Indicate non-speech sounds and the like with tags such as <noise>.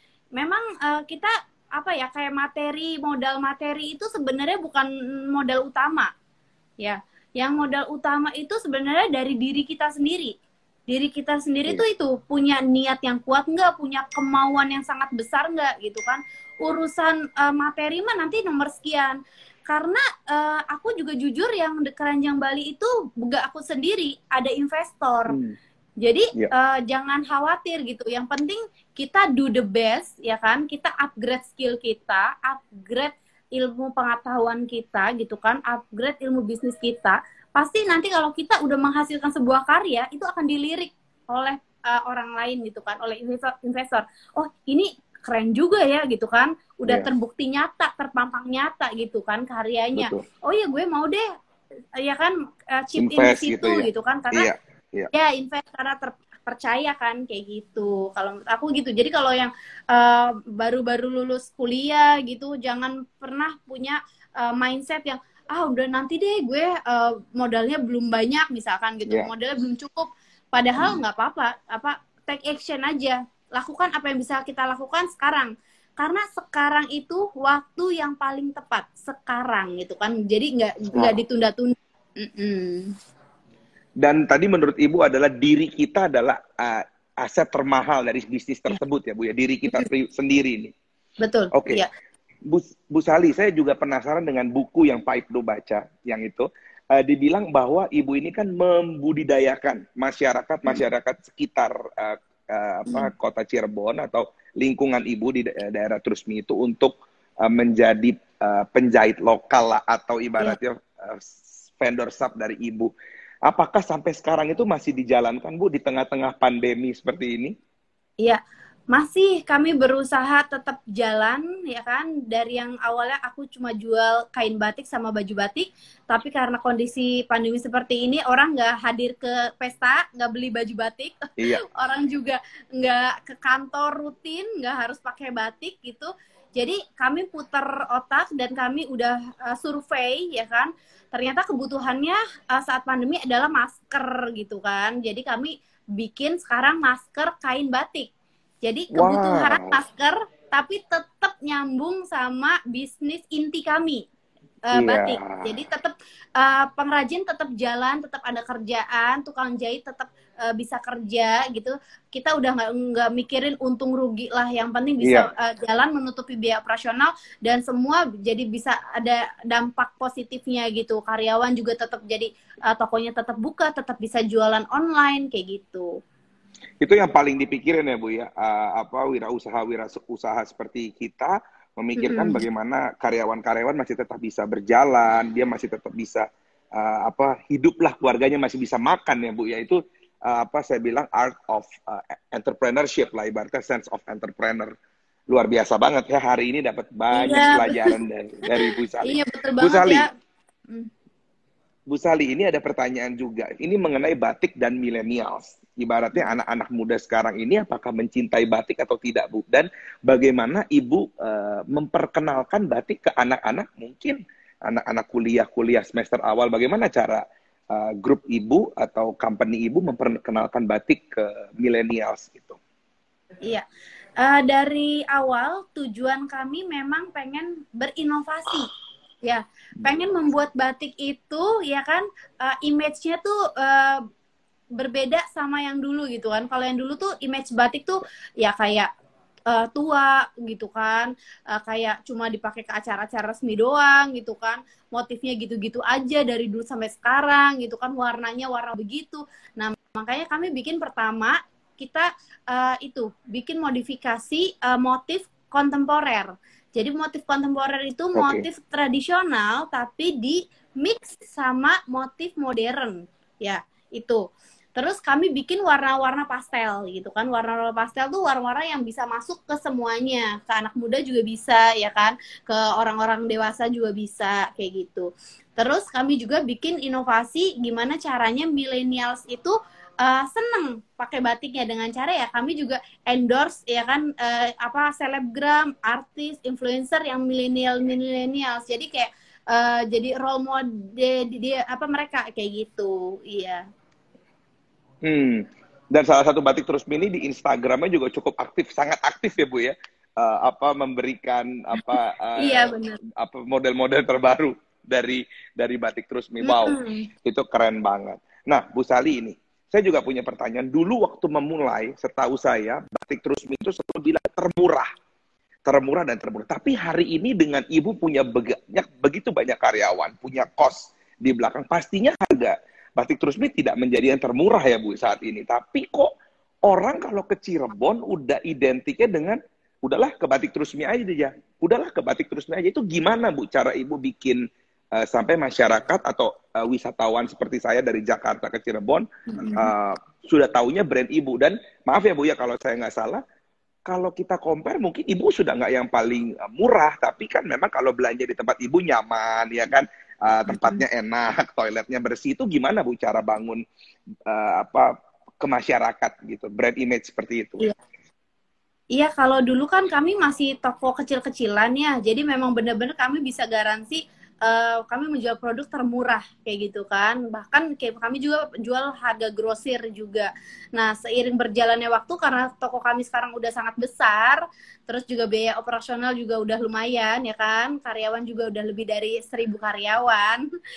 Memang uh, kita apa ya kayak materi modal materi itu sebenarnya bukan modal utama ya. Yang modal utama itu sebenarnya dari diri kita sendiri. Diri kita sendiri yeah. tuh itu punya niat yang kuat nggak, punya kemauan yang sangat besar nggak gitu kan. Urusan uh, materi mah nanti nomor sekian karena uh, aku juga jujur yang di keranjang Bali itu bukan aku sendiri ada investor hmm. jadi yeah. Ya. uh, jangan khawatir gitu yang penting kita do the best ya kan kita upgrade skill kita upgrade ilmu pengetahuan kita gitu kan upgrade ilmu bisnis kita pasti nanti kalau kita udah menghasilkan sebuah karya itu akan dilirik oleh uh, orang lain gitu kan oleh investor investor oh ini keren juga ya gitu kan udah yeah. terbukti nyata terpampang nyata gitu kan karyanya Betul. oh ya gue mau deh ya kan uh, chip in di situ gitu, ya. gitu kan karena yeah. Yeah. ya invest karena terpercaya kan kayak gitu kalau aku gitu jadi kalau yang uh, baru-baru lulus kuliah gitu jangan pernah punya uh, mindset yang ah udah nanti deh gue uh, modalnya belum banyak misalkan gitu yeah. modalnya belum cukup padahal hmm. nggak hmm. apa-apa apa take action aja lakukan apa yang bisa kita lakukan sekarang karena sekarang itu waktu yang paling tepat sekarang gitu kan jadi nggak nggak ditunda-tunda dan tadi menurut ibu adalah diri kita adalah uh, aset termahal dari bisnis iya. tersebut ya bu ya diri kita sendiri ini betul oke okay. ya. Bu, bu Sali saya juga penasaran dengan buku yang Pak Ibnu baca yang itu uh, dibilang bahwa ibu ini kan membudidayakan masyarakat masyarakat sekitar uh, uh, apa hmm. kota Cirebon atau lingkungan ibu di daerah Trusmi itu untuk uh, menjadi uh, penjahit lokal lah atau ibaratnya uh, vendor sub dari ibu. Apakah sampai sekarang itu masih dijalankan Bu di tengah-tengah pandemi seperti ini? Iya, masih kami berusaha tetap jalan ya kan? Dari yang awalnya aku cuma jual kain batik sama baju batik tapi karena kondisi pandemi seperti ini orang nggak hadir ke pesta nggak beli baju batik. Iya. <laughs> orang juga nggak ke kantor rutin nggak harus pakai batik gitu. Jadi kami putar otak dan kami udah uh, survei ya kan? Ternyata kebutuhannya uh, saat pandemi adalah masker gitu kan? Jadi kami bikin sekarang masker kain batik jadi kebutuhan wow. masker tapi tetap nyambung sama bisnis inti kami uh, yeah. batik. Jadi tetap uh, pengrajin tetap jalan, tetap ada kerjaan, tukang jahit tetap uh, bisa kerja gitu. Kita udah nggak nggak mikirin untung rugi lah. Yang penting bisa yeah. uh, jalan menutupi biaya operasional dan semua jadi bisa ada dampak positifnya gitu. Karyawan juga tetap jadi uh, tokonya tetap buka, tetap bisa jualan online kayak gitu itu yang paling dipikirin ya Bu ya, uh, apa wirausaha wirausaha seperti kita memikirkan mm -hmm. bagaimana karyawan-karyawan masih tetap bisa berjalan, dia masih tetap bisa uh, apa hiduplah keluarganya masih bisa makan ya Bu ya itu uh, apa saya bilang art of uh, entrepreneurship lah ibaratnya sense of entrepreneur luar biasa banget ya hari ini dapat banyak iya, pelajaran dari dari Bu Sali. Iya betul banget Bu Sali, ya. Mm. Bu Sali ini ada pertanyaan juga. Ini mengenai batik dan millennials ibaratnya anak-anak muda sekarang ini apakah mencintai batik atau tidak Bu? Dan bagaimana Ibu uh, memperkenalkan batik ke anak-anak mungkin anak-anak kuliah-kuliah semester awal? Bagaimana cara uh, grup Ibu atau company Ibu memperkenalkan batik ke millennials itu? Iya. Uh, dari awal tujuan kami memang pengen berinovasi. Ya pengen membuat batik itu ya kan uh, image-nya tuh uh, berbeda sama yang dulu gitu kan. Kalau yang dulu tuh image batik tuh ya kayak uh, tua gitu kan, uh, kayak cuma dipakai ke acara-acara resmi doang gitu kan, motifnya gitu-gitu aja dari dulu sampai sekarang gitu kan, warnanya warna begitu. Nah makanya kami bikin pertama kita uh, itu bikin modifikasi uh, motif kontemporer. Jadi motif kontemporer itu motif okay. tradisional tapi di mix sama motif modern. Ya, itu. Terus kami bikin warna-warna pastel gitu kan. Warna-warna pastel tuh warna-warna yang bisa masuk ke semuanya. Ke anak muda juga bisa ya kan. Ke orang-orang dewasa juga bisa kayak gitu. Terus kami juga bikin inovasi gimana caranya millennials itu uh, seneng pakai batiknya dengan cara ya kami juga endorse ya kan uh, apa selebgram, artis, influencer yang milenial millennials. Jadi kayak uh, jadi role model dia apa mereka kayak gitu. Iya. Hmm. Dan salah satu batik terus mini di Instagramnya juga cukup aktif, sangat aktif ya bu ya. Uh, apa memberikan apa uh, <laughs> iya, benar. apa model-model terbaru dari dari batik terus mini. Wow, mm-hmm. itu keren banget. Nah, Bu Sali ini, saya juga punya pertanyaan. Dulu waktu memulai, setahu saya batik terus mini itu selalu bilang termurah, termurah dan termurah. Tapi hari ini dengan ibu punya banyak begitu banyak karyawan, punya kos di belakang, pastinya harga batik terus terusmi tidak menjadi yang termurah ya Bu saat ini. Tapi kok orang kalau ke Cirebon udah identiknya dengan udahlah ke batik terus terusmi aja ya. Udahlah ke batik terus terusmi aja. Itu gimana Bu cara Ibu bikin uh, sampai masyarakat atau uh, wisatawan seperti saya dari Jakarta ke Cirebon uh, sudah taunya brand Ibu dan maaf ya Bu ya kalau saya nggak salah kalau kita compare mungkin ibu sudah nggak yang paling murah, tapi kan memang kalau belanja di tempat ibu nyaman, ya kan uh, tempatnya enak, <laughs> toiletnya bersih itu gimana Bu cara bangun uh, apa ke masyarakat gitu, brand image seperti itu? Iya. Iya, kalau dulu kan kami masih toko kecil-kecilan ya, jadi memang benar-benar kami bisa garansi uh, kami menjual produk termurah kayak gitu kan. Bahkan kayak kami juga jual harga grosir juga. Nah seiring berjalannya waktu karena toko kami sekarang udah sangat besar terus juga biaya operasional juga udah lumayan ya kan? Karyawan juga udah lebih dari seribu karyawan.